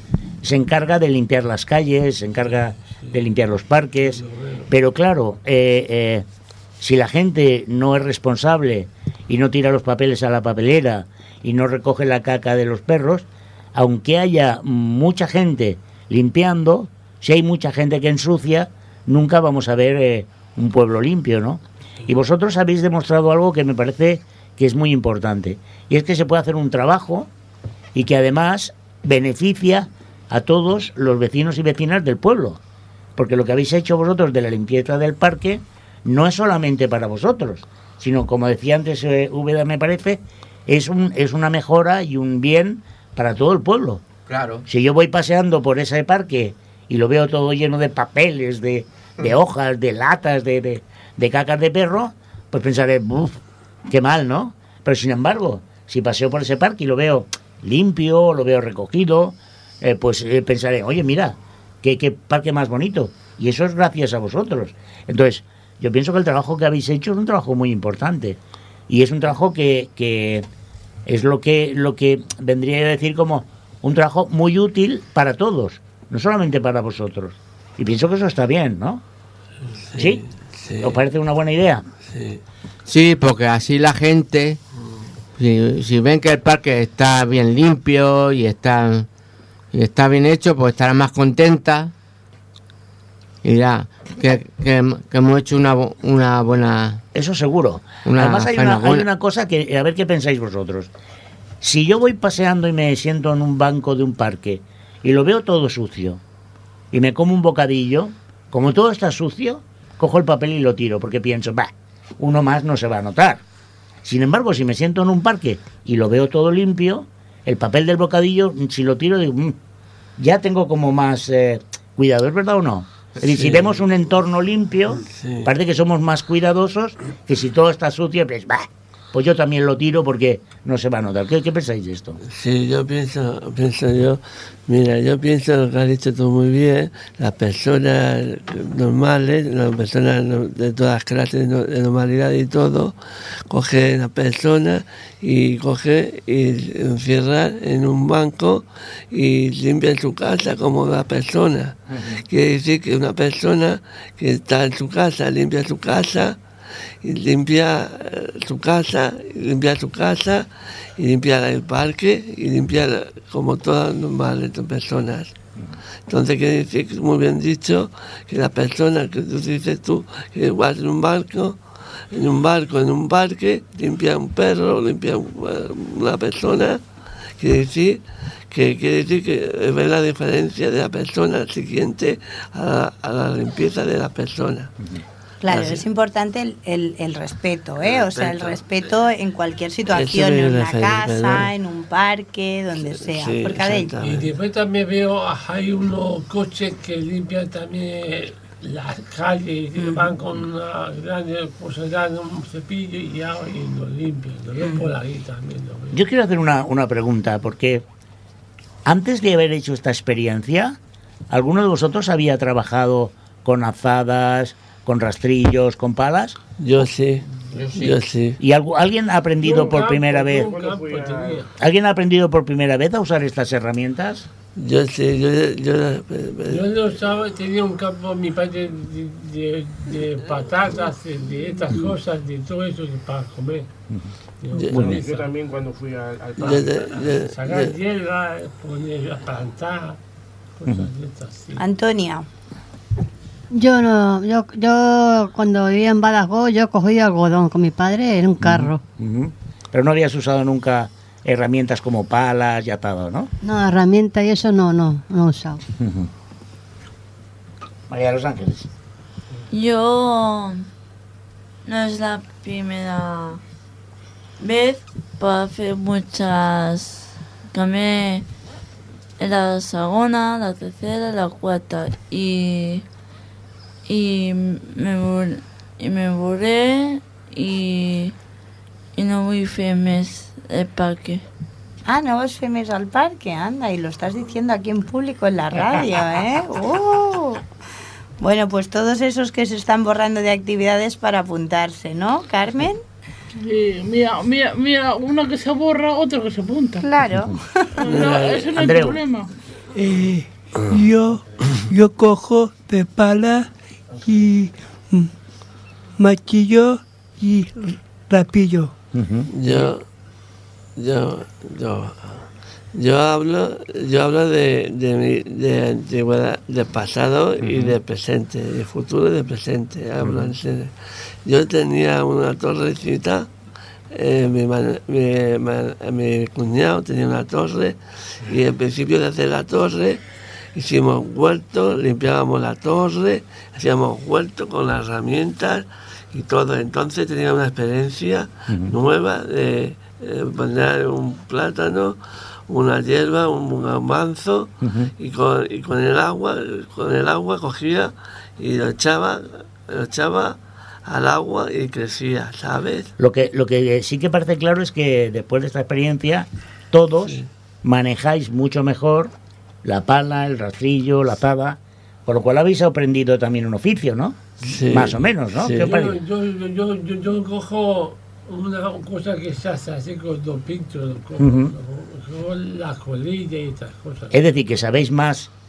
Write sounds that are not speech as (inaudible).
se encarga de limpiar las calles, se encarga de limpiar los parques, pero claro, eh, eh, si la gente no es responsable y no tira los papeles a la papelera y no recoge la caca de los perros, aunque haya mucha gente limpiando, si hay mucha gente que ensucia, nunca vamos a ver eh, un pueblo limpio, ¿no? Y vosotros habéis demostrado algo que me parece que es muy importante, y es que se puede hacer un trabajo y que además beneficia a todos los vecinos y vecinas del pueblo. Porque lo que habéis hecho vosotros de la limpieza del parque no es solamente para vosotros, sino como decía antes eh, Úbeda me parece, es, un, es una mejora y un bien para todo el pueblo. Claro. Si yo voy paseando por ese parque y lo veo todo lleno de papeles, de, de hojas, de latas, de, de, de cacas de perro, pues pensaré, "Buf, qué mal, ¿no? Pero sin embargo, si paseo por ese parque y lo veo limpio, lo veo recogido, eh, pues eh, pensaré, oye, mira, qué, qué parque más bonito. Y eso es gracias a vosotros. Entonces, yo pienso que el trabajo que habéis hecho es un trabajo muy importante. Y es un trabajo que, que es lo que, lo que vendría a decir como un trabajo muy útil para todos, no solamente para vosotros. Y pienso que eso está bien, ¿no? ¿Sí? ¿Os parece una buena idea? Sí. Sí, porque así la gente, si, si ven que el parque está bien limpio y está, y está bien hecho, pues estarán más contentas y ya que, que- que hemos hecho una, una buena... Eso seguro. Una Además hay una, hay una cosa que, a ver qué pensáis vosotros. Si yo voy paseando y me siento en un banco de un parque y lo veo todo sucio y me como un bocadillo, como todo está sucio, cojo el papel y lo tiro porque pienso, va, uno más no se va a notar. Sin embargo, si me siento en un parque y lo veo todo limpio, el papel del bocadillo, si lo tiro, digo, "Mm, ya tengo como más eh, cuidado, ¿es verdad o no? Decir, si Sí. vemos un entorno limpio, Sí. parece que somos más cuidadosos que si todo está sucio, pues, bah, pues yo también lo tiro porque no se va a notar. ¿Qué, qué pensáis de esto? Sí, yo pienso, pienso yo, mira, yo pienso lo que has dicho tú muy bien, las personas normales, las personas de todas clases de normalidad y todo, coge la persona y coge y encierra en un banco y limpia su casa como la persona. Quiere decir que una persona que está en su casa, limpia su casa, y limpia eh, su casa, y limpia su casa, y limpia el parque, y limpia como todas normales personas. Entonces quiere decir, que muy bien dicho, que la persona que tú dices tú, que vas en un barco, en un barco, en un parque, limpia un perro, limpia un- una persona, quiere decir que quiere decir que ve la diferencia de la persona siguiente a la limpieza de la persona. Claro, Así. es importante el, el- el respeto, ¿eh? El O sea, el respeto. en cualquier situación, en una casa, en un parque, donde sea. sí, Y después también veo, hay unos coches que limpian también las calles, que van con una grande, un cepillo y ya y lo limpian. Lo veo por ahí también. Yo quiero hacer una, una pregunta, porque antes de haber hecho esta experiencia, ¿alguno de vosotros había trabajado con azadas, con rastrillos, con palas? Yo sí, yo sí. ¿Y algu- alguien ha aprendido Yo por campo, primera vez? campo. ¿Alguien ha aprendido por primera vez a usar estas herramientas? Yo sí, yo, yo, Yo lo usaba, tenía un campo, mi padre, de, de, de patatas, de, de estas cosas, de todo eso para comer. Yo, también cuando fui al, al yo- Sacar yo- hierba, poner, plantar, cosas de estas. sí. Antonia, Yo no, yo, yo cuando vivía en Badajoz, yo cogía algodón con mi padre en un carro. Pero no habías usado nunca herramientas como palas y atado, ¿no? No, herramienta y eso no, no, no he usado. Ujú. María de los Ángeles. Yo no es la primera vez, pero hace muchas cambié en la segunda, la tercera, la cuarta y y me y me burré y y no muy firmes el parque. Ah, no vas fer més al parque, anda, y lo estás diciendo aquí en público en la radio, ¿eh? (laughs) ¡Uh! Bueno, pues todos esos que se están borrando de actividades para apuntarse, ¿no, Carmen? Sí, mira, mira, mira, uno que se borra, otro que se apunta. Claro. No, eso (laughs) no hay Andreu. problema. Eh, yo, yo cojo de pala y mm, maquillo y rapillo. Yo, yo, yo, yo hablo, yo hablo de, de, mi- de antigüedad, de pasado y de presente, de futuro y de presente. Hablo en serio. Yo tenía una torrecita, eh, mi, man- mi, man- mi cuñado tenía una torre y al principio de hacer la torre hicimos huerto, limpiábamos la torre, hacíamos huerto con las herramientas y todo. Entonces tenía una experiencia nueva de poner un plátano, una hierba, un garbanzo y, con, y con el agua, con el agua cogía y lo echaba, lo echaba al agua y crecía, ¿sabes? Lo que, lo que sí que parece claro es que después de esta experiencia, todos manejáis mucho mejor la pala, el rastrillo, la azada, con lo cual habéis aprendido también un oficio, ¿no? Sí. Más o menos, ¿no? Sí. ¿Qué Yo, yo, yo, yo, yo cojo una cosa que se hace así con dos pinchos, lo cojo, Ujú. lo cojo la colilla y estas cosas. Es decir, que sabéis más